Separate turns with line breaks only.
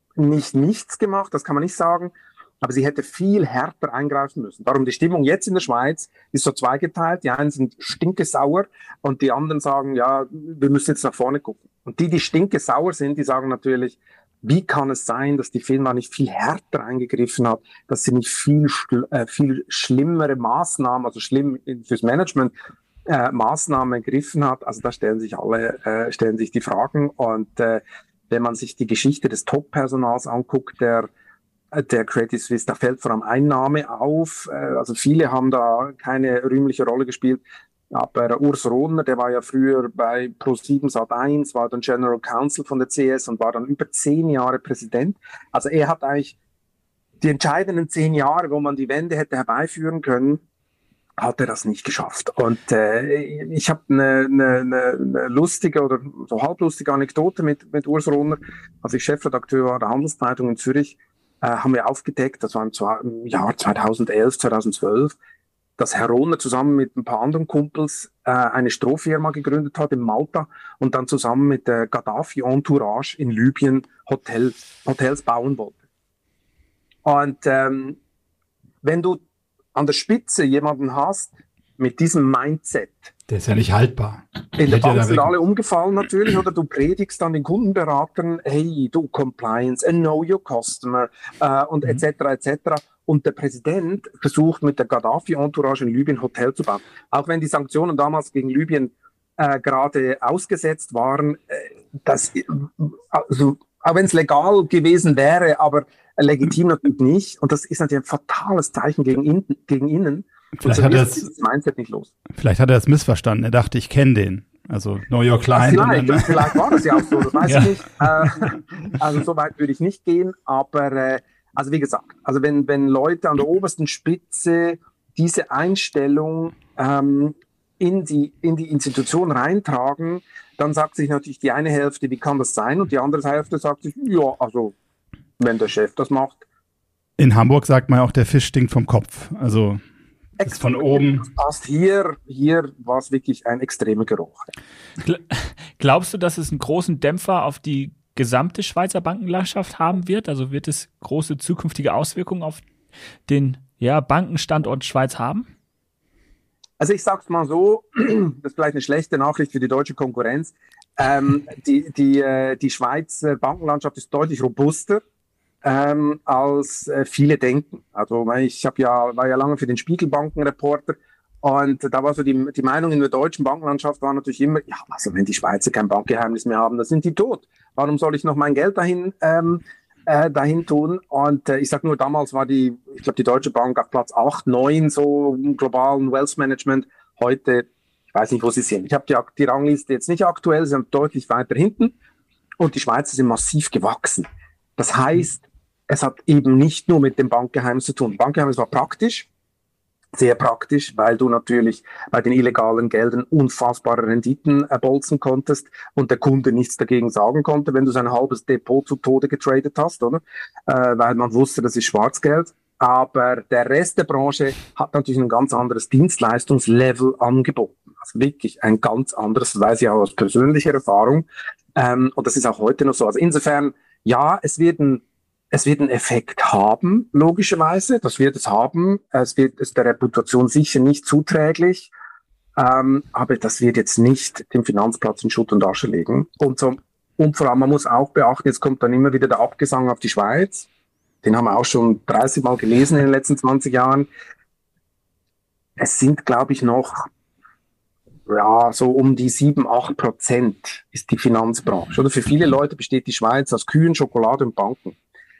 nicht nichts gemacht, das kann man nicht sagen. Aber sie hätte viel härter eingreifen müssen. Darum die Stimmung jetzt in der Schweiz ist so zweigeteilt. Die einen sind stinkesauer und die anderen sagen, ja, wir müssen jetzt nach vorne gucken. Und die, die stinkesauer sind, die sagen natürlich, wie kann es sein, dass die Firma nicht viel härter eingegriffen hat, dass sie nicht viel, äh, viel schlimmere Maßnahmen, also schlimm fürs Management, äh, Maßnahmen ergriffen hat? Also da stellen sich alle, äh, stellen sich die Fragen. Und äh, wenn man sich die Geschichte des Top-Personals anguckt, der der Credit Suisse, da fällt vor allem Einnahme auf. Äh, also viele haben da keine rühmliche Rolle gespielt. Aber Urs Rohner, der war ja früher bei Pro7 Sat1, war dann General Counsel von der CS und war dann über zehn Jahre Präsident. Also er hat eigentlich die entscheidenden zehn Jahre, wo man die Wende hätte herbeiführen können, hat er das nicht geschafft. Und äh, ich habe eine, eine, eine lustige oder so halblustige Anekdote mit, mit Urs Rohner. Als ich Chefredakteur war der Handelszeitung in Zürich, äh, haben wir aufgedeckt, das war im, Jahr 2011, 2012, dass Herr Rohner zusammen mit ein paar anderen Kumpels äh, eine Strohfirma gegründet hat in Malta und dann zusammen mit der Gaddafi-Entourage in Libyen Hotel, Hotels bauen wollte. Und ähm, wenn du an der Spitze jemanden hast mit diesem Mindset.
Der ist ja nicht haltbar.
In der Bank sind alle umgefallen natürlich, oder du predigst dann den Kundenberatern, hey, du Compliance and know your customer äh, und mhm. etc. etc. Und der Präsident versucht mit der Gaddafi-Entourage in Libyen Hotel zu bauen. Auch wenn die Sanktionen damals gegen Libyen äh, gerade ausgesetzt waren, äh, das, also, auch wenn es legal gewesen wäre, aber legitim natürlich nicht. Und das ist natürlich ein fatales Zeichen gegen, in, gegen innen.
Vielleicht hat, er das, Mindset nicht los. vielleicht hat er das missverstanden. Er dachte, ich kenne den. Also Know Your Client.
Vielleicht, dann, vielleicht war das ja auch so, das weiß ja. ich nicht. Äh, also so weit würde ich nicht gehen, aber äh, also wie gesagt, also wenn, wenn Leute an der obersten Spitze diese Einstellung ähm, in, die, in die Institution reintragen, dann sagt sich natürlich die eine Hälfte, wie kann das sein? Und die andere Hälfte sagt sich, ja, also wenn der Chef das macht.
In Hamburg sagt man auch, der Fisch stinkt vom Kopf. Also ist von oben.
Passt hier, hier war es wirklich ein extremer Geruch.
Glaubst du, dass es einen großen Dämpfer auf die gesamte Schweizer Bankenlandschaft haben wird? Also wird es große zukünftige Auswirkungen auf den ja, Bankenstandort Schweiz haben?
Also ich sag's mal so, das ist vielleicht eine schlechte Nachricht für die deutsche Konkurrenz. Ähm, die, die, äh, die Schweizer Bankenlandschaft ist deutlich robuster ähm, als äh, viele denken. Also ich habe ja war ja lange für den Spiegelbankenreporter und da war so die, die Meinung in der deutschen Bankenlandschaft war natürlich immer, ja, also wenn die Schweizer kein Bankgeheimnis mehr haben, dann sind die tot. Warum soll ich noch mein Geld dahin ähm, äh, dahin tun? Und äh, ich sag nur, damals war die, ich glaube, die Deutsche Bank auf Platz 8, 9 so im globalen Wealth Management. Heute, ich weiß nicht, wo sie sind. Ich habe die, die Rangliste jetzt nicht aktuell, sie sind deutlich weiter hinten und die Schweizer sind massiv gewachsen. Das heißt, es hat eben nicht nur mit dem Bankgeheimnis zu tun. Bankgeheimnis war praktisch, sehr praktisch, weil du natürlich bei den illegalen Geldern unfassbare Renditen erbolzen konntest und der Kunde nichts dagegen sagen konnte, wenn du sein halbes Depot zu Tode getradet hast, oder? Äh, weil man wusste, das ist Schwarzgeld. Aber der Rest der Branche hat natürlich ein ganz anderes Dienstleistungslevel angeboten. Also wirklich ein ganz anderes, das weiß ich auch aus persönlicher Erfahrung. Ähm, und das ist auch heute noch so. Also insofern, ja, es werden es wird einen Effekt haben, logischerweise. Das wird es haben. Es wird es der Reputation sicher nicht zuträglich. Ähm, aber das wird jetzt nicht den Finanzplatz in Schutt und Asche legen. Und, so, und vor allem, man muss auch beachten, jetzt kommt dann immer wieder der Abgesang auf die Schweiz. Den haben wir auch schon 30 Mal gelesen in den letzten 20 Jahren. Es sind, glaube ich, noch ja, so um die 7, 8 Prozent ist die Finanzbranche. Oder für viele Leute besteht die Schweiz aus Kühen, Schokolade und Banken.